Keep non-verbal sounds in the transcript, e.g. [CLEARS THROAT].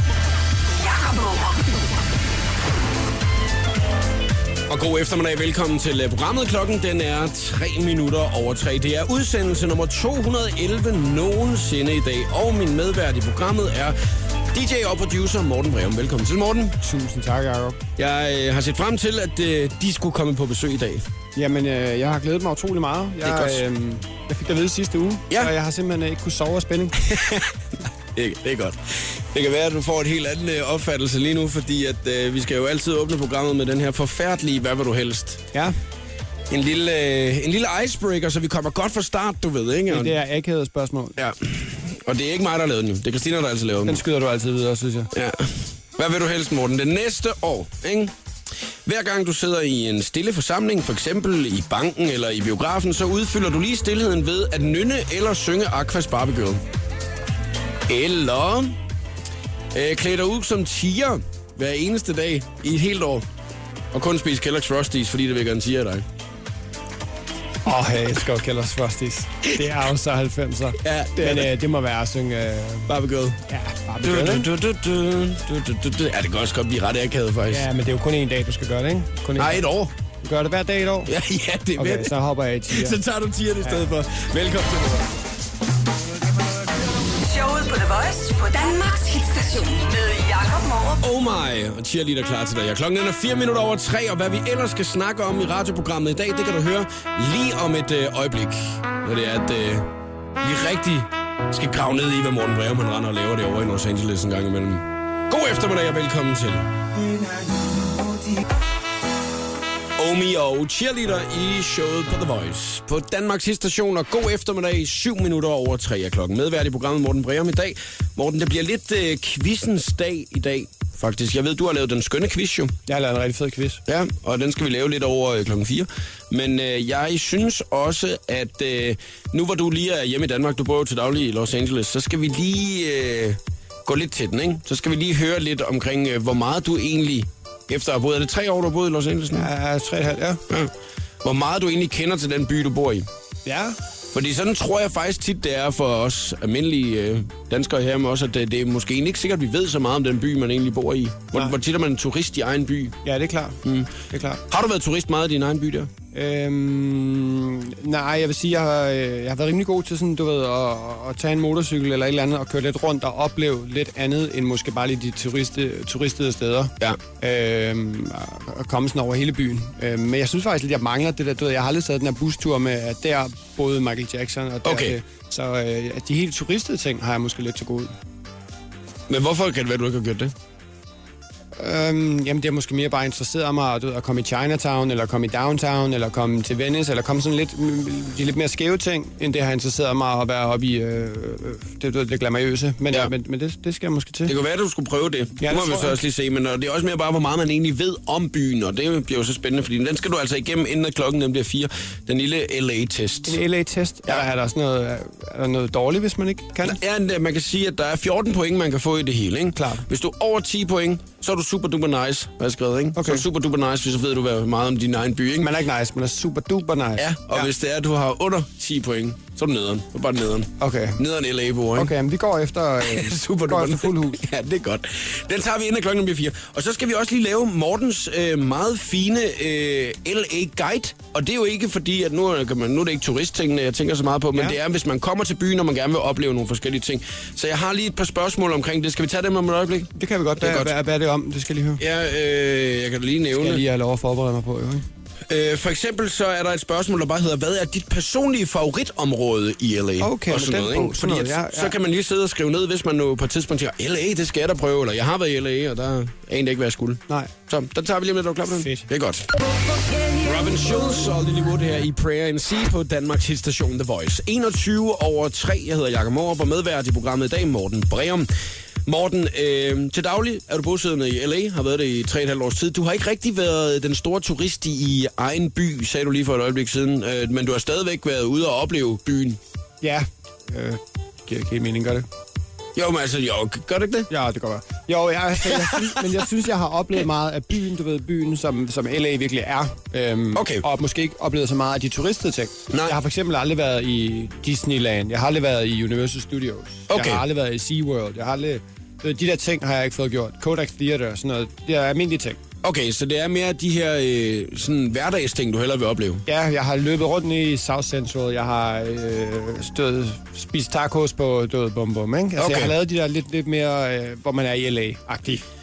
god eftermiddag. Velkommen til øh, programmet. Klokken den er 3 minutter over 3. Det er udsendelse nummer 211 nogensinde i dag. Og min medvært i programmet er DJ og producer Morten Breum. Velkommen til, Morten. Tusind tak, Jacob. Jeg øh, har set frem til, at øh, de skulle komme på besøg i dag. Jamen, øh, jeg har glædet mig utrolig meget. Jeg, er godt. Øh, jeg fik det ved sidste uge, Ja. og jeg har simpelthen øh, ikke kunne sove af [LAUGHS] spænding. Det, det er godt. Det kan være, at du får et helt andet øh, opfattelse lige nu, fordi at, øh, vi skal jo altid åbne programmet med den her forfærdelige hvad vil du helst. ja, En lille, øh, en lille icebreaker, så vi kommer godt fra start, du ved, ikke? det er akavet spørgsmål. Ja. Og det er ikke mig, der har lavet den jo. Det er Christina, der altid laver den. Den skyder du altid videre, synes jeg. Ja. Hvad vil du helst, Morten? Det næste år, ikke? Hver gang du sidder i en stille forsamling, for eksempel i banken eller i biografen, så udfylder du lige stillheden ved at nynne eller synge Aquas Barbie Girl. Eller øh, klæde dig ud som tiger hver eneste dag i et helt år. Og kun spise Kellogg's Frosties, fordi det vækker en tiger i dig. Åh, oh, jeg elsker jo Kellers Frosties. Det er jo så 90'er. Ja, det er Men det. øh, det må være at synge... Øh, Barbie Girl. ja, bare Du, begynde. du, du, du, du, du, du, du. Ja, det kan også godt blive ret akavet, faktisk. Ja, men det er jo kun én dag, du skal gøre det, ikke? Kun én Nej, dag. et år. [LAUGHS] Du gør det hver dag et år? Ja, ja, det er Okay, vel. så hopper jeg i tiger. [LAUGHS] Så tager du tieren i stedet for. Velkommen til Morten. Showet på The Voice på Danmarks hitstation med Jakob Morup. Oh my, og cheerleader klar til dig. Ja, Klokken den er 4 minutter over 3, og hvad vi ellers skal snakke om i radioprogrammet i dag, det kan du høre lige om et øh, øjeblik. Når det er, at øh, vi rigtig skal grave ned i, hvad Morten Breum han render og laver det over i Los Angeles en gang imellem. God eftermiddag og velkommen til. Omi og cheerleader i showet på The Voice. På Danmarks station og god eftermiddag, 7 minutter over 3 af klokken. Medvært i programmet Morten Breum i dag. Morten, det bliver lidt øh, quizens dag i dag, faktisk. Jeg ved, du har lavet den skønne quiz jo. [LAUGHS] Jeg har lavet en rigtig fed quiz. Ja, og den skal vi lave lidt over øh, klokken 4. Men øh, jeg synes også, at øh, nu hvor du lige er hjemme i Danmark, du bor jo til daglig i Los Angeles, så skal vi lige øh, gå lidt til den, ikke? Så skal vi lige høre lidt omkring, øh, hvor meget du egentlig, efter at have boet, er det tre år, du har boet i Los Angeles nu? Ja, tre og et halvt, ja. Ja. [CLEARS THROAT] Hvor meget du egentlig kender til den by, du bor i. Ja, Fordi sådan tror jeg faktisk tit, det er for os almindelige øh, danskere her med os, at øh, det, det er måske egentlig ikke sikkert, at vi ved så meget om den by, man egentlig bor i. Hvor, Nej. hvor tit er man en turist i egen by? ja det er klart. Mm. Det er klart. Har du været turist meget i din egen by der? Øhm, nej, jeg vil sige, jeg har, øh, jeg har været rimelig god til sådan, du ved, at, at tage en motorcykel eller et eller andet og køre lidt rundt og opleve lidt andet end måske bare lige de turiste, turistede steder. Ja. Øhm, og- og komme sådan over hele byen. Øhm, men jeg synes faktisk lidt, jeg mangler det der, du ved, jeg har aldrig taget den her bustur med, at der boede Michael Jackson og der Okay. det. Så øh, de helt turistede ting har jeg måske lidt til gode. Men hvorfor kan det være, du ikke har gjort det? Øhm, jamen, det har måske mere bare interesseret mig du ved, at komme i Chinatown, eller komme i downtown, eller komme til Venice, eller komme sådan lidt, mm, de lidt mere skæve ting, end det har interesseret mig at være oppe i øh, øh, det, du ved, det glamourøse. Men, Ja. ja. men, men det, det skal jeg måske til. Det kunne være, at du skulle prøve det. Ja, Ja, det det må vi tror så jeg. også lige se. Men og det er også mere bare, hvor meget man egentlig ved om byen. Og det bliver jo så spændende, fordi den skal du altså igennem, inden at klokken den bliver fire. Den lille LA-test. En LA-test, ja. Ja. er, er, der sådan noget, er der noget dårligt, hvis man ikke kan? Der er, en- man kan sige, at der er 14 point, man kan få i det hele. Ikke? Klart. Hvis du er over 10 point, så er du super duper nice, har jeg skrevet. Ikke? Okay. Så er du super duper nice, så ved du hvad- meget om din egen by. Ikke? Man er ikke nice, man er super duper nice. Ja, og ja. hvis det er, at du har under 10 point, så er du nederen. Så er du bare nederen. Okay. Nederen LA-bord, ikke? Okay, men vi går efter, [LAUGHS] øh, [LAUGHS] Super går duper. efter fuld hus. [LAUGHS] ja, det er godt. Den tager vi inden af klokken bliver fire. Og så skal vi også lige lave Mortens øh, meget fine øh, LA Guide. Og det er jo ikke fordi, at nu, er- kan man, nu er det ikke turisttingene, jeg tænker så meget på, men Ja. det er, hvis man kommer til byen, og man gerne vil opleve nogle forskellige ting. Så jeg har lige et par spørgsmål omkring det. Skal vi tage dem om et øjeblik? Det kan vi godt. Det er Hvad, godt. Hvad, hvad er det om? Det skal jeg lige høre. Ja, øh, jeg kan da lige Skal nævne. jeg lige have lov at forberede mig på, jo, ikke? Øh, for eksempel så er der et spørgsmål, der bare hedder, hvad er dit personlige favoritområde i LA? Okay, og med sådan den noget, bog, ikke? Fordi sådan noget, at, ja, ja. Så kan man lige sidde og skrive ned, hvis man nu på et tidspunkt siger, LA, det skal jeg da prøve, eller jeg har været i LA, og der anede ikke, hvad jeg skulle. Nej. Så der tager vi lige med, at du den. Fedt. Det er godt. Robin Schulz og Lily Wood her i Prayer and Sea på Danmarks hitstation The Voice. 21 over 3. Jeg hedder Jakob Morup og medvært i programmet i dag, Morten Breum. Morten, øh, til daglig er du bosiddende i L.A., har været det i 3,5 års tid. Du har ikke rigtig været den store turist i egen by, sagde du lige for et øjeblik siden, øh, men du har stadigvæk været ude og opleve byen. Ja. Øh, det giver ikke helt mening, gør det? Jo, men altså, jo, gør det ikke det? Ja, det kan være. Jo, jeg, altså, jeg synes, men jeg synes, jeg har oplevet meget af byen, du ved, byen, som, som LA virkelig er. Øhm, Okay. Og måske ikke oplevet så meget af de turistede ting. Nej. Jeg har for eksempel aldrig været i Disneyland. Jeg har aldrig været i Universal Studios. Okay. Jeg har aldrig været i SeaWorld. Jeg har aldrig... du ved, De der ting har jeg ikke fået gjort. Kodak Theater og sådan noget. Det er almindelige ting. Okay, så det er mere de her øh, sådan hverdagsting, du hellere vil opleve. Ja, jeg har løbet rundt i South Central. Jeg har øh, stået, spist tacos på død bum bum, ikke? Altså, Okay. okay. jeg har lavet de der lidt, lidt mere, øh, hvor man er i LA-agtig.